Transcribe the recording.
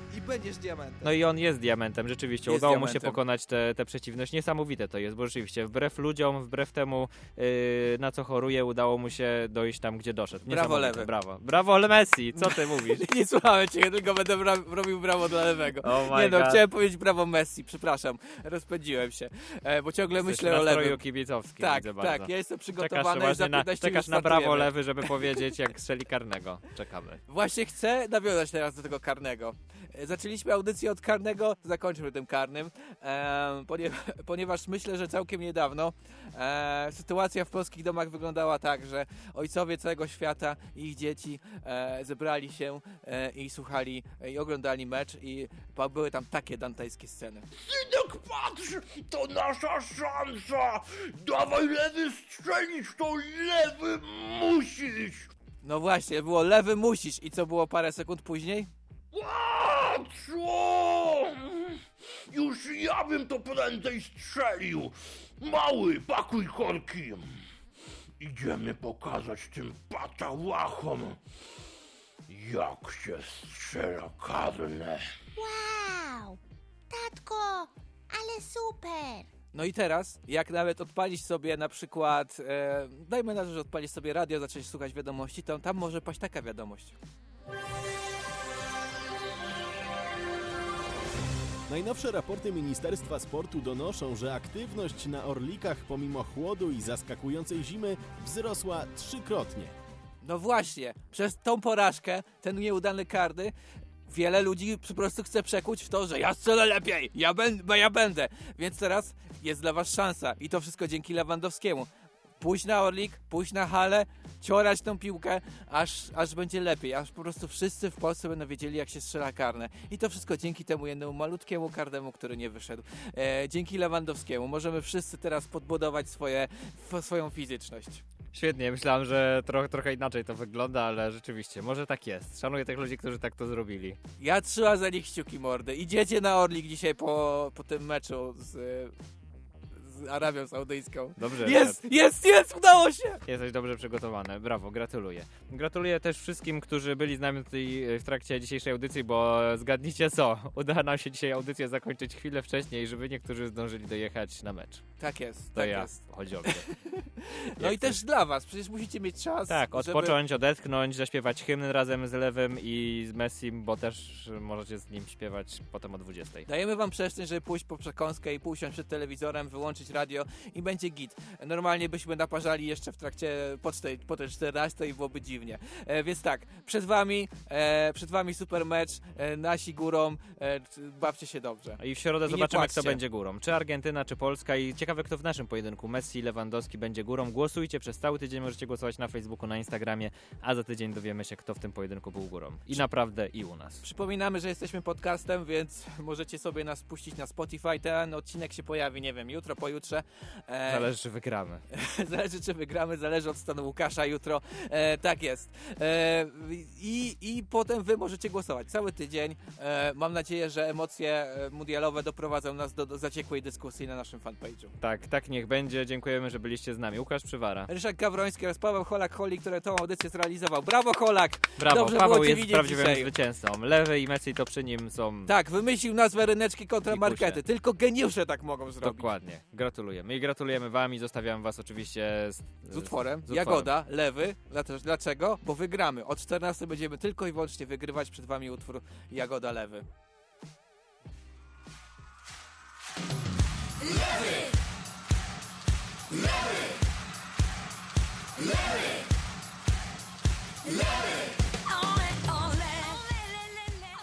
i będziesz diamentem. No i on jest diamentem, rzeczywiście. Jest Udało mu się diamentem. pokonać tę te, przeciwność. Niesamowite to jest, bo rzeczywiście wbrew ludziom, wbrew temu, yy, na co choruje, udało mu się dojść tam, gdzie doszedł. Brawo, Niesamowite, lewy. Brawo. Brawo, Le Messi. Co ty mówisz? Nie słuchałem cię, tylko będę bra- robił brawo dla lewego. Oh my nie no, God. chciałem powiedzieć brawo Messi, przepraszam, rozpędziłem się, e, bo ciągle Jesteś myślę o lewym. kibicowskim, Tak, widzę tak, bardzo. ja jestem Czekasz przygotowany, właśnie na, 15 czekasz minut na brawo startujemy. lewy, żeby powiedzieć, jak strzeli karnego. Czekamy. Właśnie chcę nawiązać teraz do tego karnego. E, Zaczęliśmy audycję od karnego, zakończmy tym karnym, e, ponie, ponieważ myślę, że całkiem niedawno e, sytuacja w polskich domach wyglądała tak, że ojcowie całego świata i ich dzieci e, zebrali się e, i słuchali e, i oglądali mecz i były tam takie dantejskie sceny. Synek, patrz! To nasza szansa! Dawaj lewy strzelić, to lewy musisz! No właśnie, było lewy musisz i co było parę sekund później? Patrz! o! Już ja bym to prędzej strzelił! Mały, pakuj korki! Idziemy pokazać tym patałachom, jak się strzela karne. Wow! Tatko, ale super! No i teraz, jak nawet odpalić sobie na przykład, e, dajmy na to, że odpalić sobie radio, zacząć słuchać wiadomości, to tam może paść taka wiadomość. Najnowsze raporty Ministerstwa Sportu donoszą, że aktywność na Orlikach pomimo chłodu i zaskakującej zimy wzrosła trzykrotnie. No właśnie, przez tą porażkę, ten nieudany karny, wiele ludzi po prostu chce przekuć w to, że ja strzelę lepiej, ja, ben, bo ja będę. Więc teraz jest dla was szansa i to wszystko dzięki Lewandowskiemu. Pójść na Orlik, pójść na halę, ciorać tą piłkę, aż, aż będzie lepiej, aż po prostu wszyscy w Polsce będą wiedzieli, jak się strzela karne. I to wszystko dzięki temu jednemu malutkiemu karnemu, który nie wyszedł. E, dzięki Lewandowskiemu możemy wszyscy teraz podbudować swoje, swoją fizyczność. Świetnie, myślałem, że tro, trochę inaczej to wygląda, ale rzeczywiście, może tak jest. Szanuję tych ludzi, którzy tak to zrobili. Ja trzymam za nich kciuki mordy. Idziecie na Orlik dzisiaj po, po tym meczu z, z Arabią Saudyjską. Dobrze. Jest, jest, jest, udało się! Jesteś dobrze przygotowany, brawo, gratuluję. Gratuluję też wszystkim, którzy byli z nami tutaj e, w trakcie dzisiejszej audycji, bo zgadnijcie co, uda nam się dzisiaj audycję zakończyć chwilę wcześniej, żeby niektórzy zdążyli dojechać na mecz. Tak jest, To tak ja, jest. chodzi o mnie. No i też dla was, przecież musicie mieć czas, Tak, żeby... odpocząć, odetchnąć, zaśpiewać hymn razem z Lewym i z Messim, bo też możecie z nim śpiewać potem o 20. Dajemy wam przestrzeń, żeby pójść po przekąskę i pójść przed telewizorem, wyłączyć radio i będzie git. Normalnie byśmy naparzali jeszcze w trakcie po, tej, po tej 14 i byłoby dziwnie. E, więc tak, przed wami, e, przed wami super mecz, e, nasi górą, e, bawcie się dobrze. I w środę I zobaczymy, kto będzie górą. Czy Argentyna, czy Polska. I ciekawe, kto w naszym pojedynku. Messi, Lewandowski będzie górą. Głosujcie przez cały tydzień. Możecie głosować na Facebooku, na Instagramie, a za tydzień dowiemy się, kto w tym pojedynku był górą. I naprawdę, i u nas. Przypominamy, że jesteśmy podcastem, więc możecie sobie nas puścić na Spotify. Ten odcinek się pojawi, nie wiem, jutro, pojutrze. E, Zależy, czy wygramy. zależy, czy wygramy, zależy od stanu Łukasza jutro. E, tak jest. E, i, I potem wy możecie głosować cały tydzień. Mam nadzieję, że emocje mundialowe doprowadzą nas do, do zaciekłej dyskusji na naszym fanpage'u. Tak, tak niech będzie. Dziękujemy, że byliście z nami. Łukasz Przywara. Ryszard Gawroński oraz Paweł Holak-Holi, który tą audycję zrealizował. Brawo, Holak! Brawo, Dobrze Paweł jest prawdziwym dzisiaj. zwycięzcą. Lewy i Messi to przy nim są... Tak, wymyślił nazwę ryneczki kontra markety. Tylko geniusze tak mogą zrobić. Dokładnie. Gratulujemy. I gratulujemy wam i zostawiam was oczywiście z, Z utworem. z utworem. Jagoda, lewy. Dlaczego? Dlaczego? Bo wygramy. Od 14 będziemy tylko i wyłącznie wygrywać. Przed wami utwór Jagoda, lewy.